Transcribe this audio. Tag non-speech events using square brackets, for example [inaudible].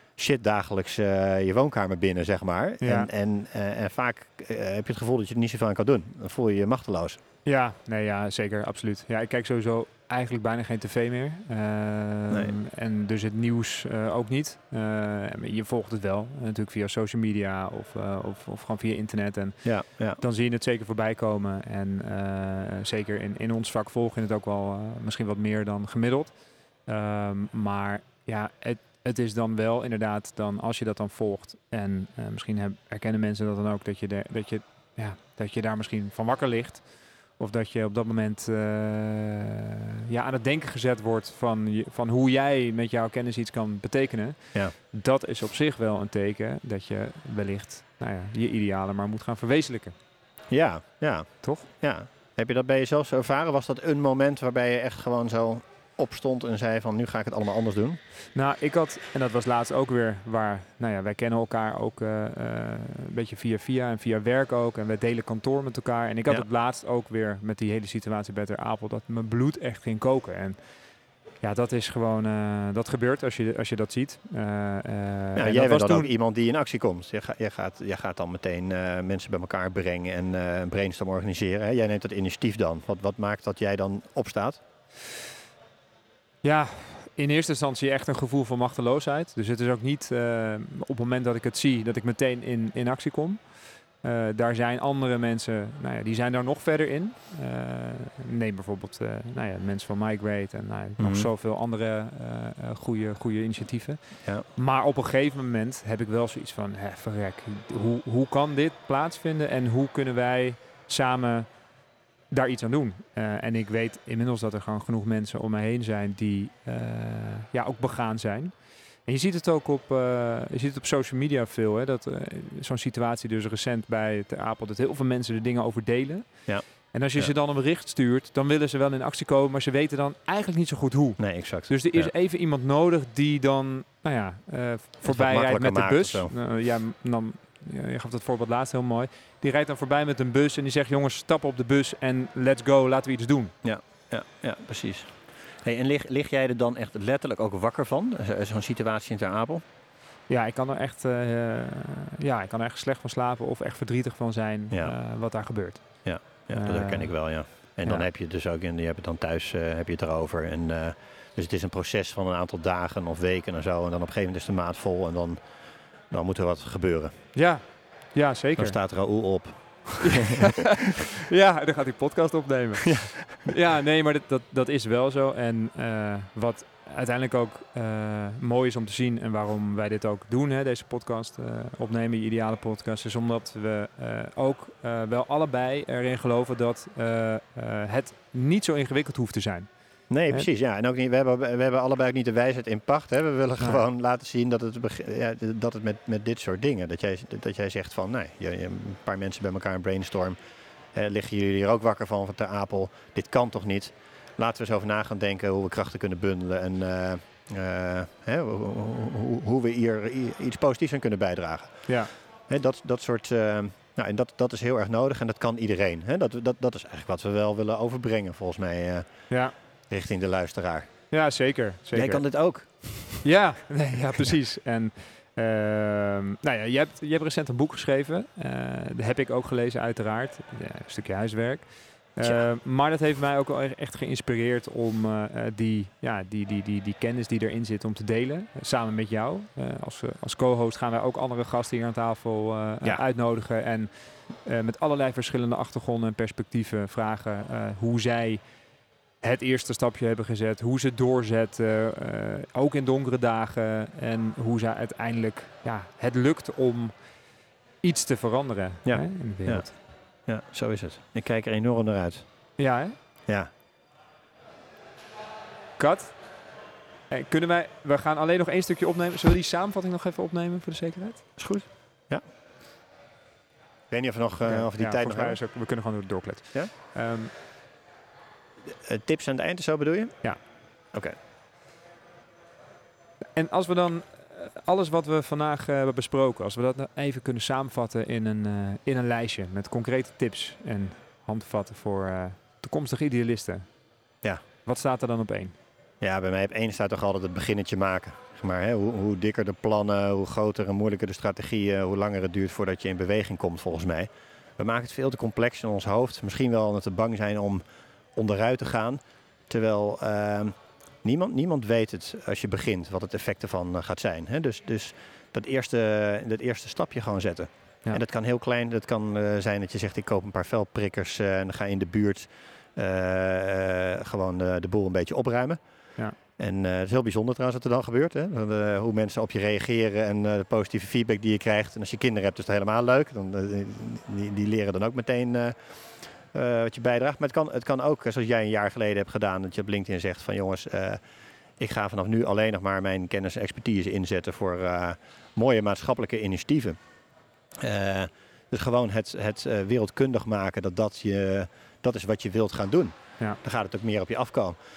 shit dagelijks uh, je woonkamer binnen, zeg maar. En, en, en vaak uh, heb je het gevoel dat je er niet zoveel aan kan doen. Dan voel je je machteloos. Ja, nee, ja, zeker, absoluut. Ja, ik kijk sowieso eigenlijk bijna geen tv meer. Ehm, nee. En dus het nieuws ook niet. je volgt het wel, natuurlijk via social media of, of, of, gewoon via internet. En ja, ja. dan zie je het zeker voorbij komen. En zeker in, in ons vak volg je het ook wel misschien wat meer dan gemiddeld. Um, maar ja, het, het is dan wel inderdaad dan als je dat dan volgt en uh, misschien heb, herkennen mensen dat dan ook dat je, de, dat, je, ja, dat je daar misschien van wakker ligt. Of dat je op dat moment uh, ja, aan het denken gezet wordt van, van hoe jij met jouw kennis iets kan betekenen. Ja. Dat is op zich wel een teken dat je wellicht nou ja, je idealen maar moet gaan verwezenlijken. Ja, ja. Toch? Ja. Heb je dat bij jezelf zo ervaren? Was dat een moment waarbij je echt gewoon zo opstond en zei van nu ga ik het allemaal anders doen? Nou, ik had, en dat was laatst ook weer waar, nou ja, wij kennen elkaar ook uh, uh, een beetje via via en via werk ook. En we delen kantoor met elkaar. En ik had Ja. het laatst ook weer met die hele situatie bij Ter Apel, dat mijn bloed echt ging koken. En ja, dat is gewoon, eh, dat gebeurt als je, als je dat ziet. Eh, eh, Ja, jij was toen, iemand die in actie komt. Jij, ga- jij gaat, jij gaat dan meteen eh, mensen bij elkaar brengen en eh, een brainstorm organiseren. Hè? Jij neemt dat initiatief dan. Wat, wat maakt dat jij dan opstaat? Ja, in eerste instantie echt een gevoel van machteloosheid. Dus het is ook niet eh, op het moment dat ik het zie dat ik meteen in, in actie kom. Eh, daar zijn andere mensen, nou ja, die zijn daar nog verder in. Eh, neem bijvoorbeeld nou ja, mensen van Migrate en nou, ja, Mhm. nog zoveel andere goede, goede initiatieven. Ja. Maar op een gegeven moment heb ik wel zoiets van, hè, verrek, hoe, hoe kan dit plaatsvinden en hoe kunnen wij samen daar iets aan doen? Eh, en ik weet inmiddels dat er gewoon genoeg mensen om me heen zijn die eh, ja, ook begaan zijn. En je ziet het ook op, eh, je ziet het op social media veel. Hè, dat zo'n situatie dus recent bij Ter Apel, dat heel veel mensen er dingen over delen. Ja. En als je Ja. ze dan een bericht stuurt, dan willen ze wel in actie komen, maar ze weten dan eigenlijk niet zo goed hoe. Nee, exact. Dus er is Ja. even iemand nodig die dan, nou ja, voorbij rijdt met de bus. Nou, ja, dan, ja, je gaf dat voorbeeld laatst heel mooi. Die rijdt dan voorbij met een bus en die zegt, jongens, stap op de bus en let's go, laten we iets doen. Ja, ja precies. Hey, en lig, lig jij er dan echt letterlijk ook wakker van? Zo- Zo'n situatie in Ter Apel? Ja, ik kan er echt, eh, ja, ik kan er echt slecht van slapen of echt verdrietig van zijn Ja. eh, wat daar gebeurt. Ja, dat Eh, herken ik wel, ja. En dan ja. heb je het dus ook, en je hebt het dan thuis eh, heb je het erover. En, eh, dus het is een proces van een aantal dagen of weken en zo. En dan op een gegeven moment is de maat vol en dan, dan moet er wat gebeuren. Ja, ja Dan zeker. staat Raoul op. [laughs] ja, dan gaat hij podcast opnemen. Ja, nee, maar dat, dat, dat is wel zo. En eh, wat uiteindelijk ook eh, mooi is om te zien en waarom wij dit ook doen, hè, deze podcast eh, opnemen, je ideale podcast, is omdat we ook wel allebei erin geloven dat het niet zo ingewikkeld hoeft te zijn. Nee, precies. Ja. En ook niet, we, hebben, we hebben allebei ook niet de wijsheid in pacht. Hè. We willen gewoon laten zien dat het, ja, dat het met, met dit soort dingen, dat jij, dat jij zegt van, nee, je, je- een paar mensen bij elkaar een brainstorm. Hè, liggen jullie hier ook wakker van, van Ter Apel? Dit kan toch niet? Laten we eens over na gaan denken hoe we krachten kunnen bundelen en eh, eh, hè, hoe, hoe, hoe we hier iets positiefs aan kunnen bijdragen. Ja, Hè, dat, dat soort. eh, nou, en dat, dat is heel erg nodig en dat kan iedereen. Hè. Dat, dat, dat is eigenlijk wat we wel willen overbrengen, volgens mij, ja. Richting de luisteraar. ja zeker, zeker. Jij kan dit ook. Ja, [laughs] [laughs] nee, ja precies. En ehm, nou ja, je hebt, je hebt recent een boek geschreven. Eh dat heb ik ook gelezen, uiteraard. Ja, een stukje huiswerk. Eh, maar dat heeft mij ook wel echt geïnspireerd om eh, die, ja, die, die, die, die kennis die erin zit om te delen. samen met jou. Eh, als als co-host gaan wij ook andere gasten hier aan tafel Ja. uitnodigen. En eh, met allerlei verschillende achtergronden en perspectieven vragen eh, hoe zij het eerste stapje hebben gezet, hoe ze doorzetten, eh, ook in donkere dagen en hoe ze uiteindelijk ja, het lukt om iets te veranderen Ja. hè, in de wereld. Ja, zo is het. Ik kijk er enorm naar uit. Ja, hè? Ja. Kat? Eh, kunnen wij, we gaan alleen nog één stukje opnemen. Zullen we die samenvatting nog even opnemen voor de zekerheid? Is goed. Ja. Ik weet niet of we nog, Ja, of die ja, tijd nog is ook- we kunnen gewoon door doorkletsen. Ja? Eh, tips aan het eind, zo bedoel je? Ja. Oké. en als we dan eh, alles wat we vandaag eh, hebben besproken, als we dat nou even kunnen samenvatten in een, eh, in een lijstje met concrete tips en handvatten voor eh, toekomstige idealisten. Ja. Wat staat er dan op één? Ja, bij mij op één staat toch altijd het beginnetje maken. Zeg maar, hè? Hoe, hoe dikker de plannen, hoe groter en moeilijker de strategieën, hoe langer het duurt voordat je in beweging komt, volgens mij. We maken het veel te complex in ons hoofd. Misschien wel omdat we bang zijn om onderuit te gaan. Terwijl ehm, niemand, niemand weet het als je begint, wat het effect ervan eh, gaat zijn. Hè? Dus, dus dat, eerste, dat eerste stapje gewoon zetten. Ja. En dat kan heel klein. Dat kan eh, zijn dat je zegt, ik koop een paar velprikkers eh, en dan ga je in de buurt gewoon de boel een beetje opruimen. Ja. En het is heel bijzonder trouwens wat er dan gebeurt. Hè? Hoe mensen op je reageren en de positieve feedback die je krijgt. En als je kinderen hebt is het helemaal leuk. Dan, die, die leren dan ook meteen eh, wat je bijdraagt. Maar het kan, het kan ook, eh, zoals jij een jaar geleden hebt gedaan, dat je op LinkedIn zegt van jongens, eh, ik ga vanaf nu alleen nog maar mijn kennis en expertise inzetten voor mooie maatschappelijke initiatieven. Dus gewoon het, het wereldkundig maken dat dat, je, dat is wat je wilt gaan doen. Ja. Dan gaat het ook meer op je afkomen.